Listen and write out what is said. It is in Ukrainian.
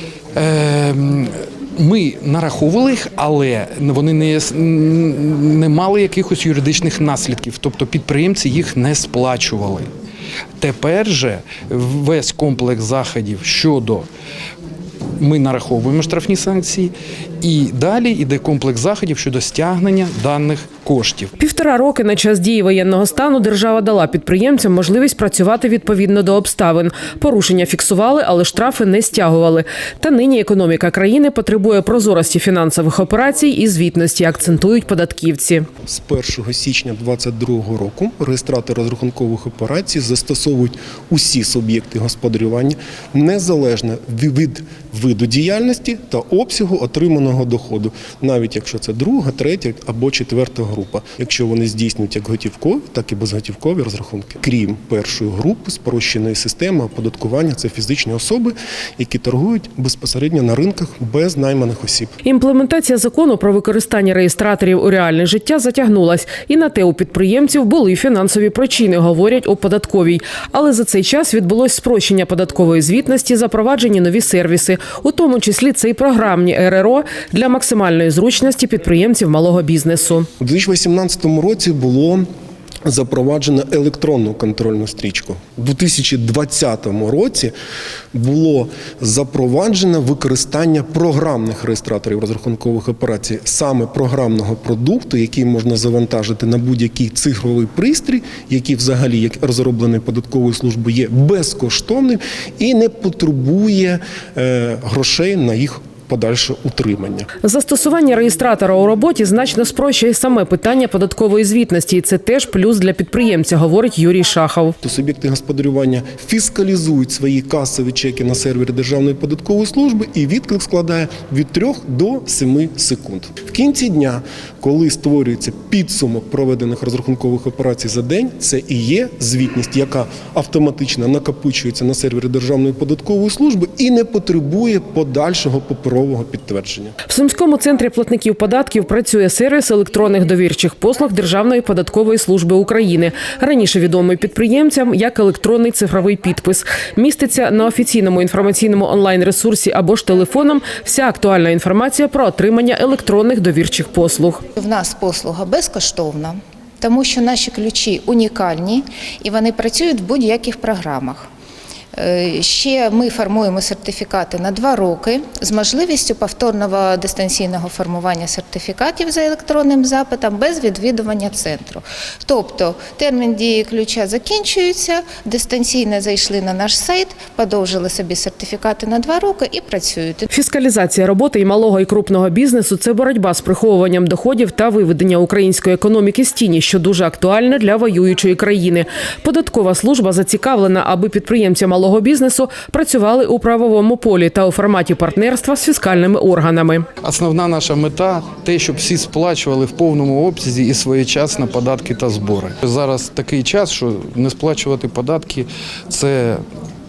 Е, ми нараховували їх, але вони не, не мали якихось юридичних наслідків, тобто підприємці їх не сплачували. Тепер же весь комплекс заходів щодо ми нараховуємо штрафні санкції, і далі йде комплекс заходів щодо стягнення даних коштів. Півтора роки на час дії воєнного стану держава дала підприємцям можливість працювати відповідно до обставин. Порушення фіксували, але штрафи не стягували. Та нині економіка країни потребує прозорості фінансових операцій і звітності, акцентують податківці. З 1 січня 2022 року реєстратори розрахункових операцій застосовують усі суб'єкти господарювання незалежно від виду діяльності та обсягу отриманого доходу, навіть якщо це друга, третя або четверта група, якщо вони здійснюють як готівкові, так і безготівкові розрахунки. Крім першої групи спрощеної системи оподаткування, це фізичні особи, які торгують безпосередньо на ринках без найманих осіб. Імплементація закону про використання реєстраторів у реальне життя затягнулась, і на те у підприємців були фінансові причини, говорять у податковій. Але за цей час відбулось спрощення податкової звітності, запроваджені нові сервіси, у тому числі це й програмні РРО для максимальної зручності підприємців малого бізнесу. У 2018 році було запроваджено електронну контрольну стрічку. У 2020 році було запроваджено використання програмних реєстраторів розрахункових операцій, саме програмного продукту, який можна завантажити на будь-який цифровий пристрій, який взагалі як розроблений податковою службою є безкоштовним і не потребує е, грошей на їх подальше утримання. Застосування реєстратора у роботі значно спрощує саме питання податкової звітності, і це теж плюс для підприємця, говорить Юрій Шахов. То суб'єкти господарювання фіскалізують свої касові чеки на сервері Державної податкової служби, і відклик складає від 3 до 7 секунд. В кінці дня, коли створюється підсумок проведених розрахункових операцій за день, це і є звітність, яка автоматично накопичується на сервері Державної податкової служби і не потребує подальшого паперового підтвердження. В Сумському центрі платників податків працює сервіс електронних довірчих послуг Державної податкової служби України. Раніше відомий підприємцям як електронний цифровий підпис. Міститься на офіційному інформаційному онлайн-ресурсі або ж телефоном вся актуальна інформація про отримання електронних довірчих послуг. В нас послуга безкоштовна, тому що наші ключі унікальні і вони працюють в будь-яких програмах. Е, Ще ми формуємо сертифікати на два роки з можливістю повторного дистанційного формування сертифікатів за електронним запитом без відвідування центру. Тобто термін дії ключа закінчується, дистанційно зайшли на наш сайт, подовжили собі сертифікати на два роки і працюють. Фіскалізація роботи і малого і крупного бізнесу це боротьба з приховуванням доходів та виведення української економіки з тіні, що дуже актуально для воюючої країни. Податкова служба зацікавлена, аби підприємці малого бізнесу працювали у правовому полі та у форматі партнерства з фіскальними органами. Основна наша мета те, щоб всі сплачували в повному обсязі і своєчасно податки та збори. Зараз такий час, що не сплачувати податки це.